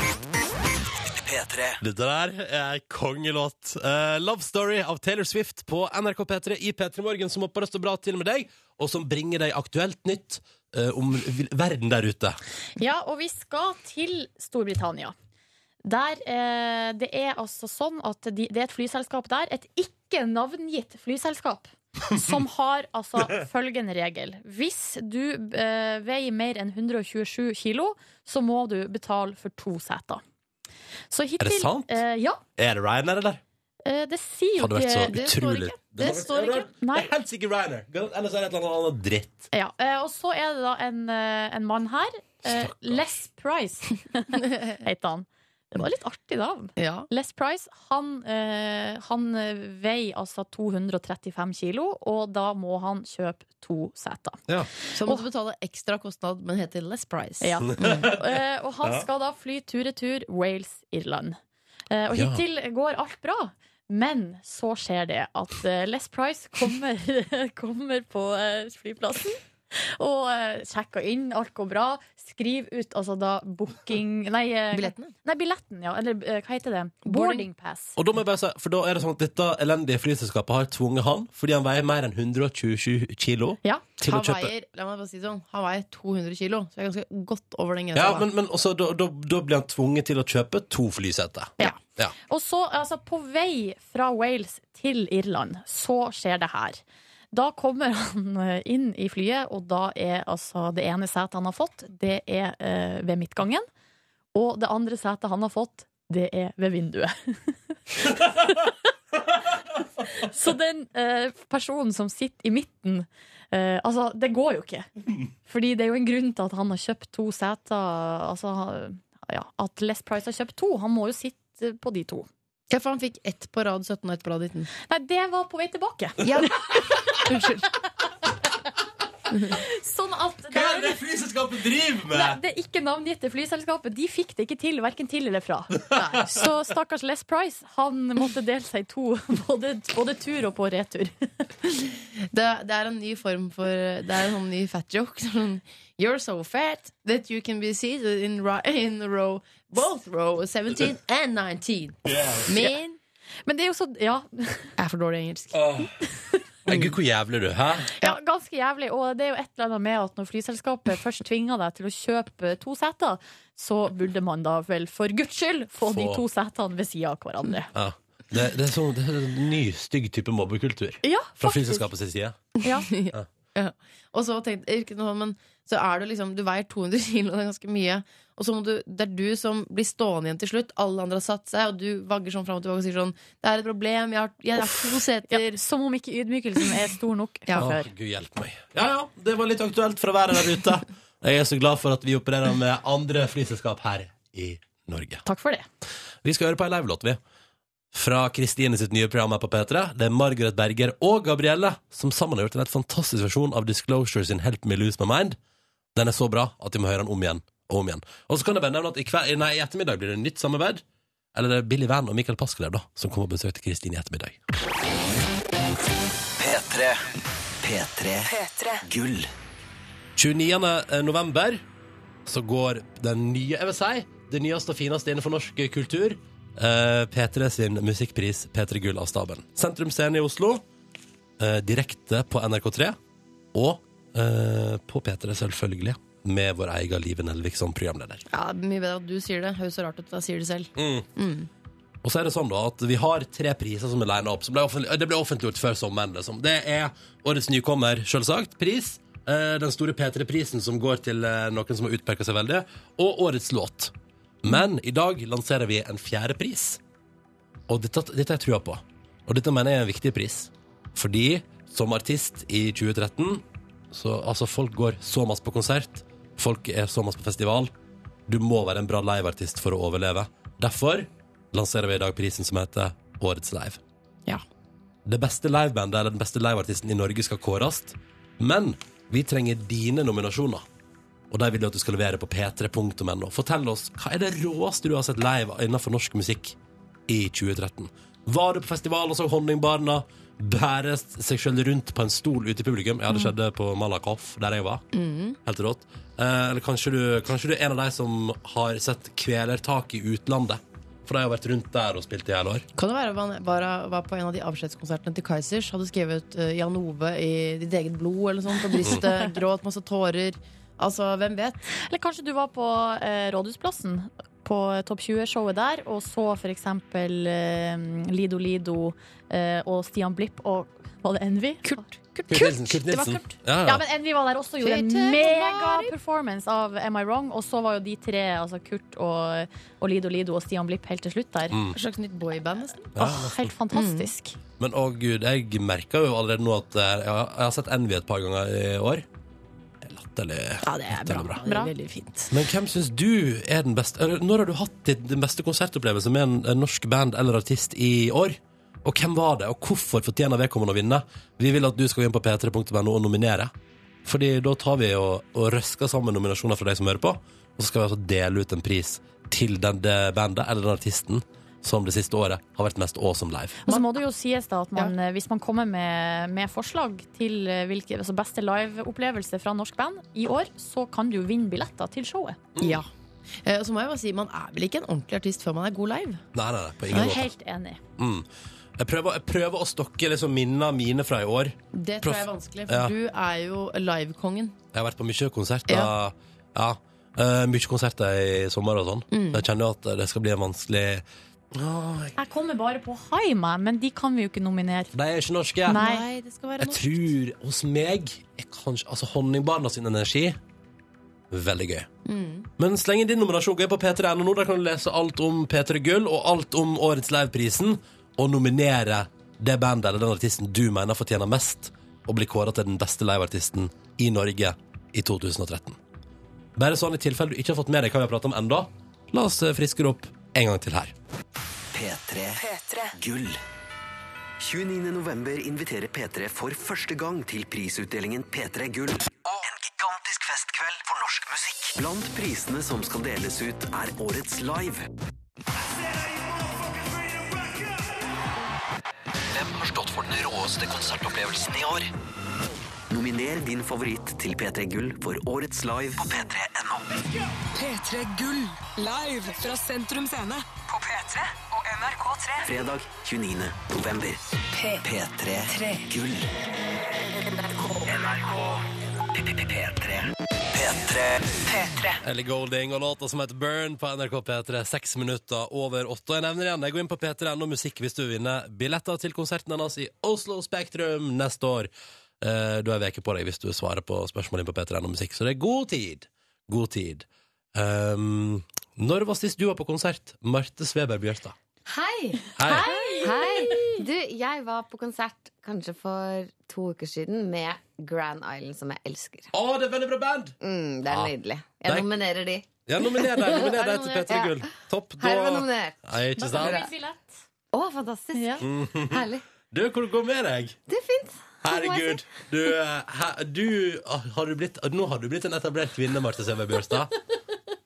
Dette der er kongelåt. Eh, Love Story av Taylor Swift på NRK P3 i P3 Morgen, som håper det står bra til med deg, og som bringer deg aktuelt nytt eh, om vil- verden der ute. Ja, og vi skal til Storbritannia. Der, eh, det er altså sånn at de, det er et flyselskap der, et ikke navngitt flyselskap, som har altså følgende regel. Hvis du eh, veier mer enn 127 kilo, så må du betale for to seter. Så hittil, sant? Eh, ja, Er det Ryanair, eller? eh, det sier jo Hadde vært så ikke- det- utrolig Det står ikke. Nei. Det er helt sikkert Ryanair. Ellers er det et eller annet annet dritt. Ja, eh, og så er det da en, eh, en mann her. eh, Les Price heter han. Det var litt artig navn. Ja. Les Price han, eh, han eh, veier altså 235 kilo, og da må han kjøpe to seter. Så må du betale ekstra kostnad, men heter Less Price. Ja. Eh, og han skal da fly tur-retur Wales-Irland. Eh, og Ja. hittil går alt bra. Men så skjer det at eh, Les Price kommer, kommer på eh, flyplassen. Og eh, sjekker inn, alt går bra. Skriver ut altså da booking Nei, eh, Billettene. nei billetten, ja. Eller eh, hva heter det? Boarding. Boarding pass. Og da må jeg bare si, for da er det sånn at dette elendige flyselskapet har tvunget han, fordi han veier mer enn 127 kilo, Ja. til å Han kjøpe veier, la meg bare si det sånn, han veier 200 kilo, så jeg er ganske godt over den grensa. Ja, da. men, men også, da, da, da blir han tvunget til å kjøpe to flyseter. Ja. Ja. Og så, altså på vei fra Wales til Irland, så skjer det her. Da kommer han eh, inn i flyet, og da er altså det ene setet han har fått, det er eh, ved midtgangen. Og det andre setet han har fått, det er ved vinduet. så den eh, personen som sitter i midten eh, Altså, det går jo ikke. Fordi det er jo en grunn til at han har kjøpt to seter. Altså, han- ja, at Les Price har kjøpt to. Han må jo sitte på de to. Ja, for han fikk ett på rad 17 og ett på rad 19. Nei, det var på vei tilbake. Ja. Unnskyld. Sånn at Hva er det, det flyselskapet driver det, med?! det ikke-navngitte flyselskapet De fikk det ikke til, verken til eller fra. Så stakkars Les Price Han måtte dele seg i to, både, både tur og på retur. Det, det er en ny form for Det er en sånn ny fat joke. Sånn, You're so fat that you can be seated in, ri- in row both row 17 and 19. Min Men det er jo så Ja, Jeg er for dårlig i engelsk. Nei, Gud, hvor jævlig du, hæ? ja ganske jævlig. Og det er jo et eller annet med at når flyselskapet først tvinger deg til å kjøpe to seter, så burde man da vel for guds skyld få de Få. to setene ved sida av hverandre. Ja. Det, det, er sånn, det er en ny, stygg type mobbekultur. Ja, Fra faktisk. flyselskapets side. Ja. Ja. Og så tenkte jeg ikke noe, men så er du liksom Du veier 200 kilo, det er ganske mye. Og så må du, det er du som blir stående igjen til slutt. Alle andre har satt seg, og du vagger sånn fram og tilbake og sier sånn Det er et problem, jeg har, jeg har to Ja, seter. som om ikke ydmykelsen er stor nok fra Ja. Å, før. Gud hjelpe meg. Ja ja, det var litt aktuelt fra været der ute. Jeg er så glad for at vi opererer med andre flyselskap her i Norge. Takk for det. Vi skal høre på ei livelåt, vi. Fra Kristine sitt nye program her på P3. Det er Margaret Berger og Gabrielle som sammen har gjort en helt fantastisk versjon av Disclosure sin Help Me Lose My Mind. Den er så bra at vi må høre den om igjen og om igjen. Og så kan jeg bare nevne at i, kveld, nei, i ettermiddag blir det nytt samarbeid. Eller det er Billy Van og Michael Paskelev da, som kommer og besøker Kristine i ettermiddag. P3. P3. Gull. 29. eh, november så går den nye, jeg vil si, det nyeste og fineste innenfor norsk kultur, eh, P3 sin musikkpris P3 Gull av staben. Sentrum Scene i Oslo, eh, direkte på NRK3, og eh, på P3 selvfølgelig, med vår egen Live Nelvik som programleder. Ja, Mye bedre at du sier det. Høres så rart ut, da sier du det selv. Og så er det sånn da at vi har tre priser som er lina opp. Som ble offentlig, det ble offentliggjort før sommeren. Liksom. Det er årets nykommer, selvsagt. Pris. eh, Den store P3-prisen som går til eh, noen som har utpeka seg veldig. Og årets låt. Men i dag lanserer vi en fjerde pris. Og dette, dette har jeg trua på. Og dette mener jeg er en viktig pris. Fordi som artist i 2013 så, altså Folk går så masse på konsert, folk er så masse på festival. Du må være en bra liveartist for å overleve. Derfor lanserer vi i dag prisen som heter Årets live. Ja. Det beste livebandet eller den beste liveartisten i Norge skal kåres, men vi trenger dine nominasjoner. Og de vil jo at du skal levere på p3.no. Fortell oss, hva er det råeste du har sett live innenfor norsk musikk i 2013? Var du på festival og så Honningbarna bære seg selv rundt på en stol ute i publikum? Ja, det skjedde på Malakoff, der jeg var. Helt rått. Eh, eller kanskje du, kanskje du er en av de som har sett Kvelertak i utlandet? For de har vært rundt der og spilt i hele år. Kan det være at han var, var på en av de avskjedskonsertene til Kaizers? Hadde skrevet eh, Jan Ove i ditt eget blod eller noe sånt på brystet. Gråt masse tårer. Altså, hvem vet? Eller kanskje du var på eh, Rådhusplassen, på Topp 20-showet der, og så for eksempel eh, Lido Lido eh, og Stian Blipp og Var det Envy? Kurt. Kurt, Nilsen, Kurt Det var Nilsen. Kurt. Ja, ja. Ja, men Envy var der også og gjorde en Kurt, megaperformance av Am I Wrong. Og så var jo de tre, altså Kurt og, og Lido Lido og Stian Blipp, helt til slutt der. Et slags nytt boyband, Mm. nesten. Ja, Åh, helt Mm. fantastisk. Men å gud, jeg merker jo allerede nå at eh, jeg har, jeg har sett Envy et par ganger i år. Det er Latterlig. Ja, det er bra. bra. Det er veldig fint. Men hvem syns du er den beste eller, Når har du hatt ditt- den beste konsertopplevelsen med en, en norsk band eller artist i år? Og hvem var det, og hvorfor fortjener vedkommende å vinne? Vi vil at du skal gå inn på p3.no og nominere. Fordi da tar vi og, og røsker sammen nominasjoner fra deg som hører på, og så skal vi altså dele ut en pris til den det bandet eller den artisten som det siste året har vært mest awesome live. Og så må det jo sies da at man, eh, hvis man kommer med, med forslag til eh, hvilke, altså beste liveopplevelse fra norsk band i år, så kan du jo vinne billetter til showet. Mm. Ja. Eh, Og så må jeg bare si, man er vel ikke en ordentlig artist før man er god live? Nei, nei, nei, på Jeg ingen er måte. helt enig. Jeg prøver, jeg prøver å stokke liksom minnene mine fra i år. Det Proff. tror jeg er vanskelig, for Ja. du er jo livekongen. Jeg har vært på mye konserter. Ja. Eh, mye konserter i sommer og sånn. Jeg kjenner jo at det skal bli en vanskelig Åh, jeg- Jeg kommer bare på Haima, men de kan vi jo ikke nominere. De er ikke norske. Nei. det skal være Jeg tror hos meg er kanskje Altså Honningbarna sin energi Veldig gøy. Men sleng inn din nominasjon. Gå inn på p3.no. nå, Der kan du lese alt om P3 Gull og alt om Årets Liveprisen. Og nominere det bandet eller den artisten du mener fortjener mest, og bli kåra til den beste liveartisten i Norge i 2013. Bare sånn i tilfelle du ikke har fått med deg hva vi har prata om enda la oss eh, friske det opp en gang til her. P3. Gull. 29. november inviterer P3 for første gang til prisutdelingen P3 Gull. En gigantisk festkveld for norsk musikk. Blant prisene som skal deles ut, er årets live. Hvem har stått for den råeste konsertopplevelsen i år? Nominer din favoritt til P3 Gull for årets live på p3.no. P3 Gull. Live fra Sentrum Scene. På P3 og NRK3. Fredag 29. november. P3 Gull. NRK P3. P3. Ellie Golding og låta som heter Burn på NRK P3. Seks minutter over åtte. Jeg nevner igjen, jeg går inn på P3.no musikk hvis du vil vinne billetter til konserten hennes i Oslo Spektrum neste år. Eh, Du har en uke på deg hvis du svarer på spørsmål inn på P3.no musikk, så det er god tid. God tid. Um, når var sist du var på konsert? Marte Sveberg Bjørstad. Hei! Hei. Hei! Du, jeg var på konsert kanskje for to uker siden med Grand Island, som jeg elsker. Å, det er veldig bra band! Mm, det er Ja. nydelig. Nei. Jeg nominerer de. Ja, nominer deg, nominer deg til Ja. P3 Gull. Topp. Da Herved nominert. Nei, ikke sant? Å, fantastisk! Herlig. Du, hvor går det med deg? Det er fint. Det må jeg Herregud. si. Du, eh, her, du, ah, har du blitt, nå har du blitt en etablert kvinne, Marte Søberg Bjørstad.